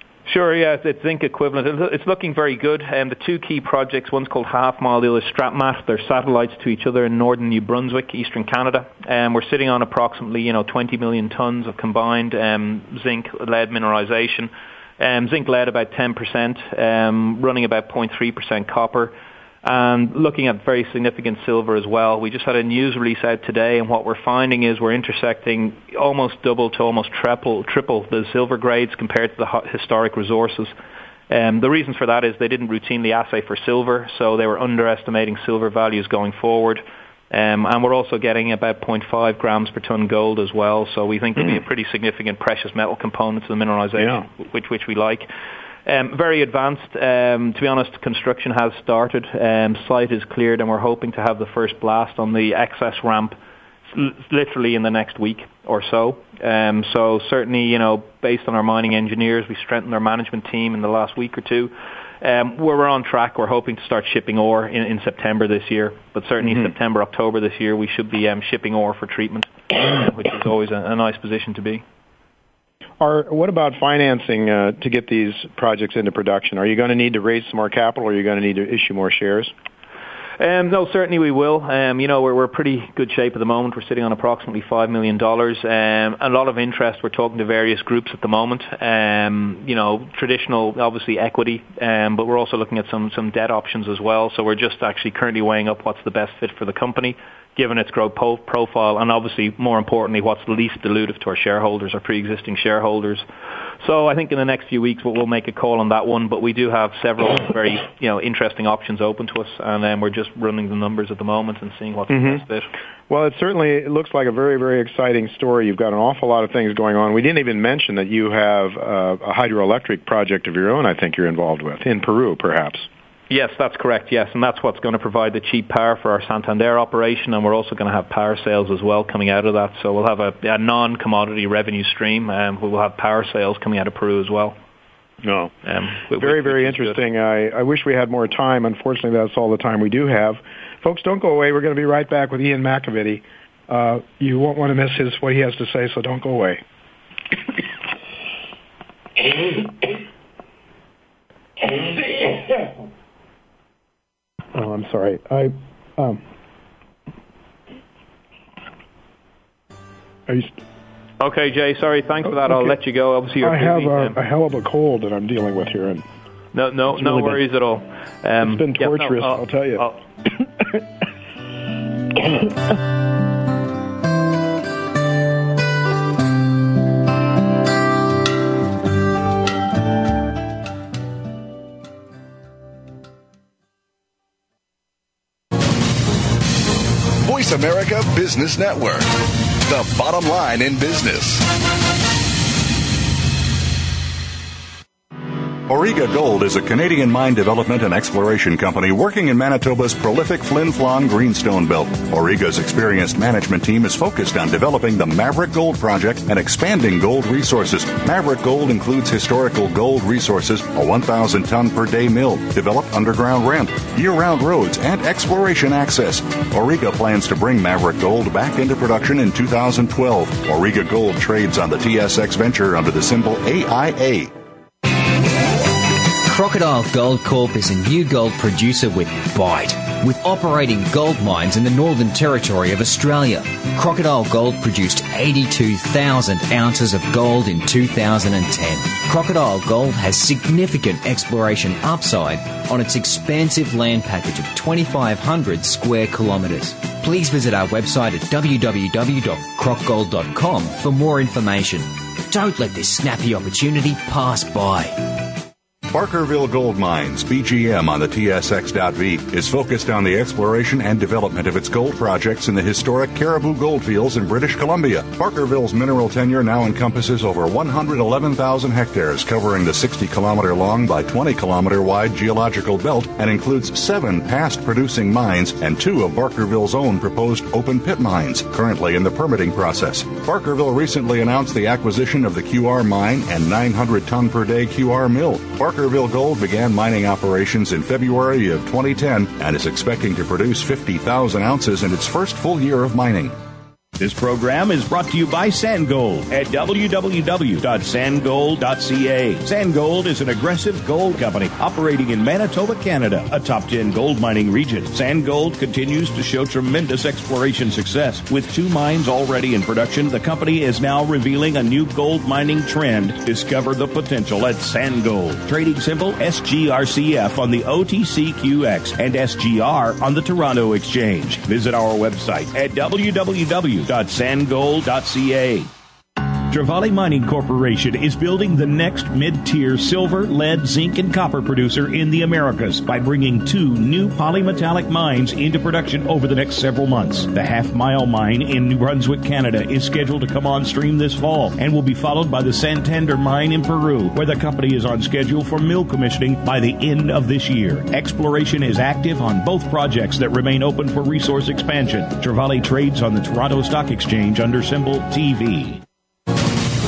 Sure, yeah, it's zinc equivalent. It's looking very good. Um, the two key projects, one's called Half Mile, the other is. They're satellites to each other in northern New Brunswick, eastern Canada. Um, we're sitting on approximately, you know, 20 million tons of combined um, zinc-lead mineralization. Um, zinc lead about 10%, um, running about 0.3% copper, and looking at very significant silver as well. We just had a news release out today, and what we're finding is we're intersecting almost double to almost triple, triple the silver grades compared to the historic resources. Um, the reasons for that is they didn't routinely assay for silver, so they were underestimating silver values going forward. Um, and we're also getting about 0.5 grams per ton gold as well. So we think there'll be a hmm. pretty significant precious metal component to the mineralization, yeah. which which we like. Um, very advanced. Um, to be honest, construction has started. Um, site is cleared, and we're hoping to have the first blast on the excess ramp literally in the next week or so. Um, so certainly, you know, based on our mining engineers, we strengthened our management team in the last week or two. Um, we're on track. We're hoping to start shipping ore in, in September this year, but certainly mm-hmm. September, October this year, we should be um, shipping ore for treatment, which is always a, nice position to be. Are, what about financing uh, to get these projects into production? Are you going to need to raise some more capital, or are you going to need to issue more shares? Um, no, certainly we will. Um, you know, we're we're pretty good shape at the moment. We're sitting on approximately five million dollars. Um, a lot of interest. We're talking to various groups at the moment. Um, you know, traditional, obviously equity, um, but we're also looking at some some debt options as well. So we're just actually currently weighing up what's the best fit for the company given its growth po- profile, and obviously, more importantly, what's the least dilutive to our shareholders, our pre-existing shareholders. So I think in the next few weeks we'll, we'll make a call on that one. But we do have several very you know interesting options open to us, and um, we're just running the numbers at the moment and seeing what's mm-hmm. the best fit. Well, it certainly it looks like a very very exciting story. You've got an awful lot of things going on. We didn't even mention that you have uh, a hydroelectric project of your own. I think you're involved with in Peru, perhaps. Yes, that's correct. Yes, and that's what's going to provide the cheap power for our Santander operation, and we're also going to have power sales as well coming out of that. So we'll have a, a non-commodity revenue stream, and um, we will have power sales coming out of Peru as well. No, um, very very interesting. I, I wish we had more time. Unfortunately, that's all the time we do have. Folks, don't go away. We're going to be right back with Ian McAvity. Uh, you won't want to miss his what he has to say, so don't go away. Oh, I'm sorry. I um. Are you? Okay, Jay. Sorry. Thanks for that. Okay. I'll let you go. Obviously, you're I have a, a, hell of a cold that I'm dealing with here, and no, no, no really worries been, at all. Um, it's been torturous. Yeah, no, I'll, I'll tell you. I'll America Business Network, the bottom line in business. Auriga Gold is a Canadian mine development and exploration company working in Manitoba's prolific Flin Flon Greenstone Belt. Auriga's experienced management team is focused on developing the Maverick Gold Project and expanding gold resources. Maverick Gold includes historical gold resources, a 1,000 ton per day mill, developed underground ramp, year round roads, and exploration access. Auriga plans to bring Maverick Gold back into production in 2012. Auriga Gold trades on the TSX Venture under the symbol AIA. Crocodile Gold Corp is a new gold producer with bite. With operating gold mines in the Northern Territory of Australia, Crocodile Gold produced 82,000 ounces of gold in 2010. Crocodile Gold has significant exploration upside on its expansive land package of 2,500 square kilometres. Please visit our website at www.crocgold.com for more information. Don't let this snappy opportunity pass by. Barkerville Gold Mines, BGM on the TSX.V, is focused on the exploration and development of its gold projects in the historic Cariboo Goldfields in British Columbia. Barkerville's mineral tenure now encompasses over 111,000 hectares, covering the 60 kilometer long by 20 kilometer wide geological belt, and includes seven past producing mines and two of Barkerville's own proposed open pit mines, currently in the permitting process. Barkerville recently announced the acquisition of the QR mine and 900 ton per day QR mill. Barker Barkerville Gold began mining operations in February of 2010 and is expecting to produce 50,000 ounces in its first full year of mining. This program is brought to you by San Gold at www.sangold.ca. Sandgold is an aggressive gold company operating in Manitoba, Canada, a top 10 gold mining region. San Gold continues to show tremendous exploration success. With two mines already in production, the company is now revealing a new gold mining trend. Discover the potential at San Gold. Trading symbol SGRCF on the OTCQX and SGR on the Toronto Exchange. Visit our website at www www.sangold.ca. Trevali Mining Corporation is building the next mid-tier silver, lead, zinc, and copper producer in the Americas by bringing two new polymetallic mines into production over the next several months. The Half Mile Mine in New Brunswick, Canada is scheduled to come on stream this fall and will be followed by the Santander Mine in Peru, where the company is on schedule for mill commissioning by the end of this year. Exploration is active on both projects that remain open for resource expansion. Trevali trades on the Toronto Stock Exchange under symbol TV.